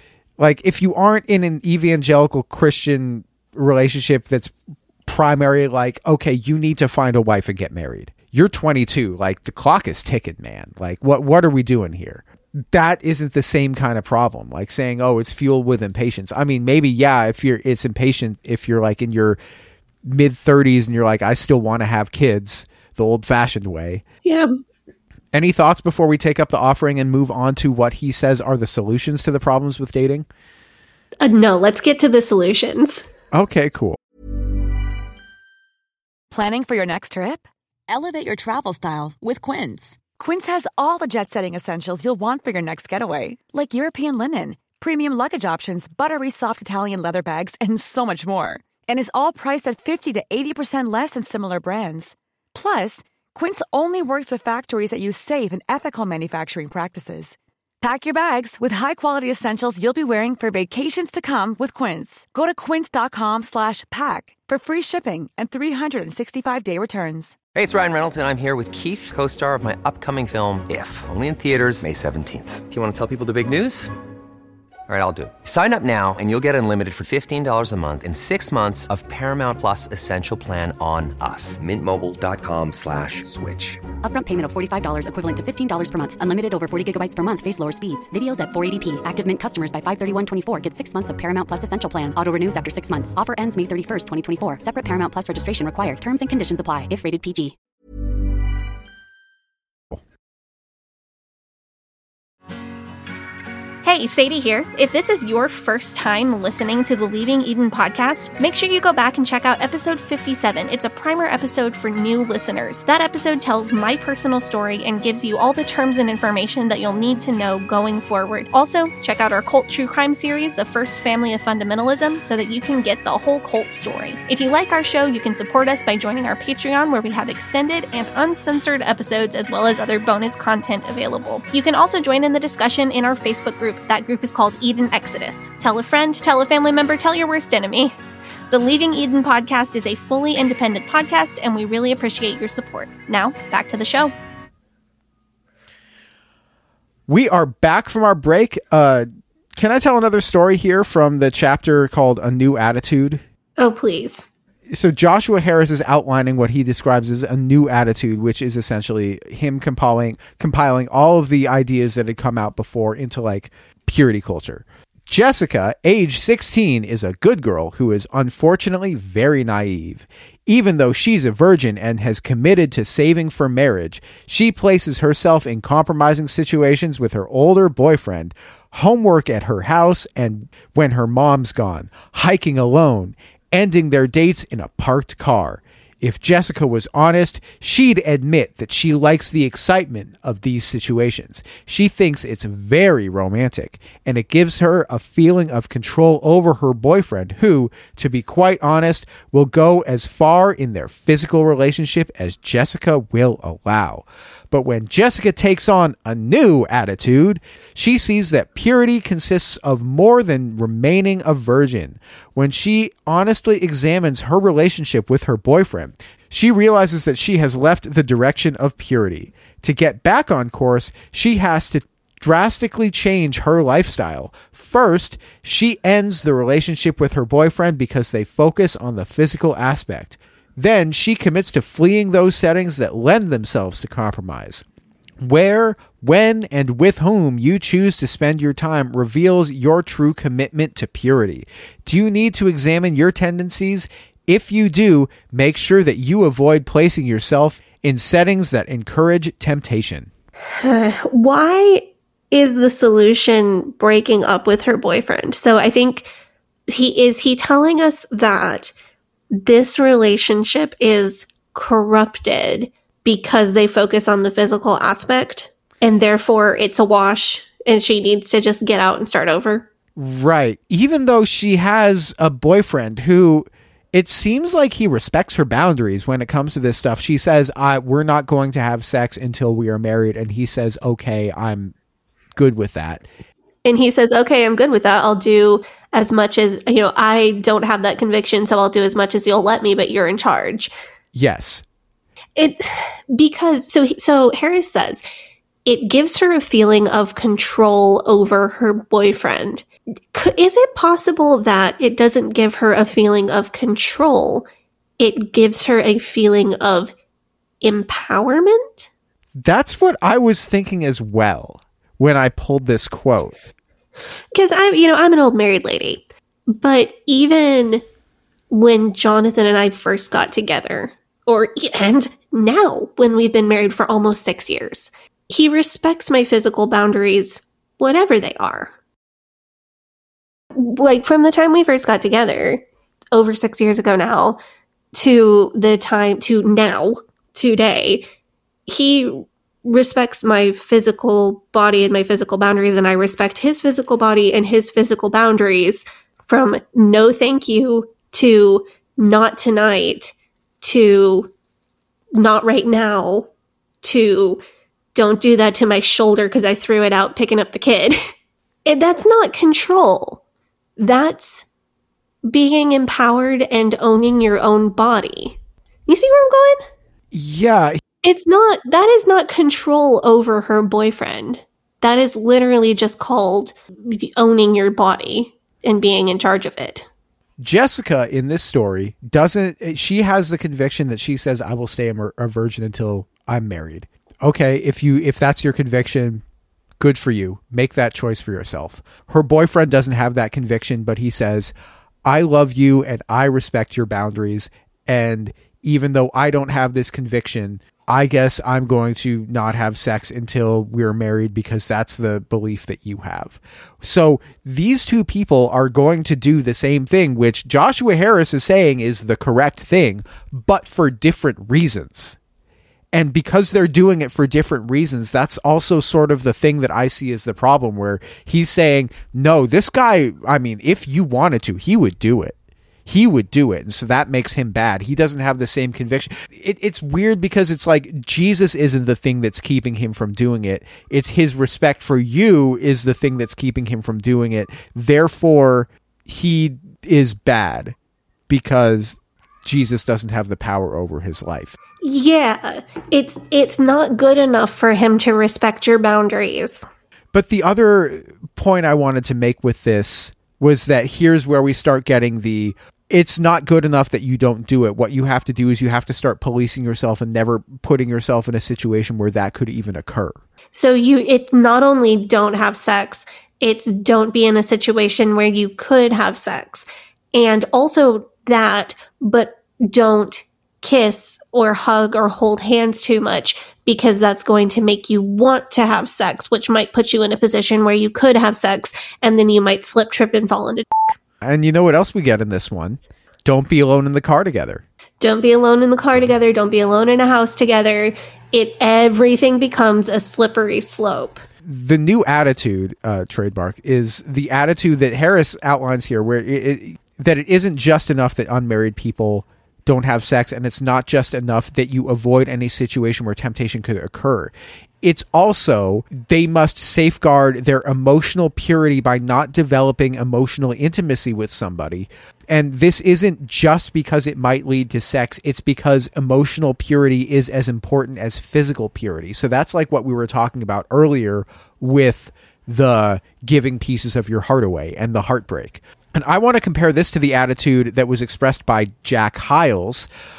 like if you aren't in an evangelical Christian relationship that's primary like okay, you need to find a wife and get married you're 22 like the clock is ticking man like what what are we doing here that isn't the same kind of problem like saying oh it's fueled with impatience i mean maybe yeah if you're it's impatient if you're like in your mid 30s and you're like i still want to have kids the old fashioned way Yeah. Any thoughts before we take up the offering and move on to what he says are the solutions to the problems with dating? Uh, no, let's get to the solutions. Okay, cool. Planning for your next trip? Elevate your travel style with Quince. Quince has all the jet setting essentials you'll want for your next getaway, like European linen, premium luggage options, buttery soft Italian leather bags, and so much more. And is all priced at 50 to 80% less than similar brands. Plus, Quince only works with factories that use safe and ethical manufacturing practices. Pack your bags with high-quality essentials you'll be wearing for vacations to come with Quince. Go to quince.com slash pack for free shipping and 365-day returns. Hey, it's Ryan Reynolds, and I'm here with Keith, co-star of my upcoming film, If, only in theaters May 17th. Do you want to tell people the big news? All right, I'll do it. Sign up now and you'll get unlimited for $15 a month in six months of Paramount Plus Essential Plan on us. Mintmobile.com slash switch. Upfront payment of $45 equivalent to $15 per month. Unlimited over 40 gigabytes per month. Face lower speeds. Videos at 480p. Active Mint customers by 531.24 get six months of Paramount Plus Essential Plan. Auto renews after six months. Offer ends May 31st, 2024. Separate Paramount Plus registration required. Terms and conditions apply if rated PG. Hey, Sadie here. If this is your first time listening to the Leaving Eden podcast, make sure you go back and check out episode 57. It's a primer episode for new listeners. That episode tells my personal story and gives you all the terms and information that you'll need to know going forward. Also, check out our cult true crime series, The First Family of Fundamentalism, so that you can get the whole cult story. If you like our show, you can support us by joining our Patreon, where we have extended and uncensored episodes as well as other bonus content available. You can also join in the discussion in our Facebook group. That group is called Eden Exodus. Tell a friend, tell a family member, tell your worst enemy. The Leaving Eden podcast is a fully independent podcast, and we really appreciate your support. Now, back to the show. We are back from our break. Uh, can I tell another story here from the chapter called A New Attitude? Oh, please. so Joshua Harris is outlining what he describes as a new attitude, which is essentially him compiling compiling all of the ideas that had come out before into like purity culture. Jessica, age 16, is a good girl who is unfortunately very naive. Even though she's a virgin and has committed to saving for marriage, she places herself in compromising situations with her older boyfriend, homework at her house, and when her mom's gone, hiking alone, ending their dates in a parked car. If Jessica was honest, she'd admit that she likes the excitement of these situations. She thinks it's very romantic, and it gives her a feeling of control over her boyfriend, who, to be quite honest, will go as far in their physical relationship as Jessica will allow. But when Jessica takes on a new attitude, she sees that purity consists of more than remaining a virgin. When she honestly examines her relationship with her boyfriend, she realizes that she has left the direction of purity. To get back on course, she has to drastically change her lifestyle. First, she ends the relationship with her boyfriend because they focus on the physical aspect. Then she commits to fleeing those settings that lend themselves to compromise. Where, when, and with whom you choose to spend your time reveals your true commitment to purity. Do you need to examine your tendencies? If you do, make sure that you avoid placing yourself in settings that encourage temptation. Why is the solution breaking up with her boyfriend? So I think he is he telling us that this relationship is corrupted because they focus on the physical aspect and therefore it's a wash and she needs to just get out and start over. Right. Even though she has a boyfriend who it seems like he respects her boundaries when it comes to this stuff. She says, I, we're not going to have sex until we are married. And he says, okay, I'm good with that. And he says, okay, I'm good with that. I'll do as much as, you know, I don't have that conviction, so I'll do as much as you'll let me, but you're in charge. Yes. It, because, so, so Harris says, it gives her a feeling of control over her boyfriend. Is it possible that it doesn't give her a feeling of control? It gives her a feeling of empowerment? That's what I was thinking as well when I pulled this quote. Because I'm, you know, I'm an old married lady. But even when Jonathan and I first got together, or, and now when we've been married for almost six years, he respects my physical boundaries, whatever they are. Like from the time we first got together, over six years ago now, to the time to now, today, he respects my physical body and my physical boundaries, and I respect his physical body and his physical boundaries from no thank you to not tonight to not right now to don't do that to my shoulder because I threw it out picking up the kid. it, that's not control. That's being empowered and owning your own body. You see where I'm going? Yeah. It's not, that is not control over her boyfriend. That is literally just called owning your body and being in charge of it. Jessica in this story doesn't, she has the conviction that she says, I will stay a, a virgin until I'm married. Okay, if you, if that's your conviction, good for you. Make that choice for yourself. Her boyfriend doesn't have that conviction, but he says, I love you and I respect your boundaries. And even though I don't have this conviction, I guess I'm going to not have sex until we're married because that's the belief that you have. So these two people are going to do the same thing, which Joshua Harris is saying is the correct thing, but for different reasons. And because they're doing it for different reasons, that's also sort of the thing that I see as the problem where he's saying, no, this guy, I mean, if you wanted to, he would do it he would do it. And so that makes him bad. He doesn't have the same conviction. It, it's weird because it's like Jesus isn't the thing that's keeping him from doing it. It's his respect for you is the thing that's keeping him from doing it. Therefore, he is bad because Jesus doesn't have the power over his life. Yeah, it's it's not good enough for him to respect your boundaries. But the other point I wanted to make with this was that here's where we start getting the it's not good enough that you don't do it. What you have to do is you have to start policing yourself and never putting yourself in a situation where that could even occur. So you it not only don't have sex, it's don't be in a situation where you could have sex. And also that but don't kiss or hug or hold hands too much because that's going to make you want to have sex, which might put you in a position where you could have sex and then you might slip, trip, and fall into. And you know what else we get in this one? Don't be alone in the car together. Don't be alone in the car together. Don't be alone in a house together. It everything becomes a slippery slope. The new attitude, uh, trademark, is the attitude that Harris outlines here, where it, it, that it isn't just enough that unmarried people don't have sex and it's not just enough that you avoid any situation where temptation could occur it's also they must safeguard their emotional purity by not developing emotional intimacy with somebody. And this isn't just because it might lead to sex, it's because emotional purity is as important as physical purity. So that's like what we were talking about earlier with the giving pieces of your heart away and the heartbreak. And I want to compare this to the attitude that was expressed by Jack Hyles.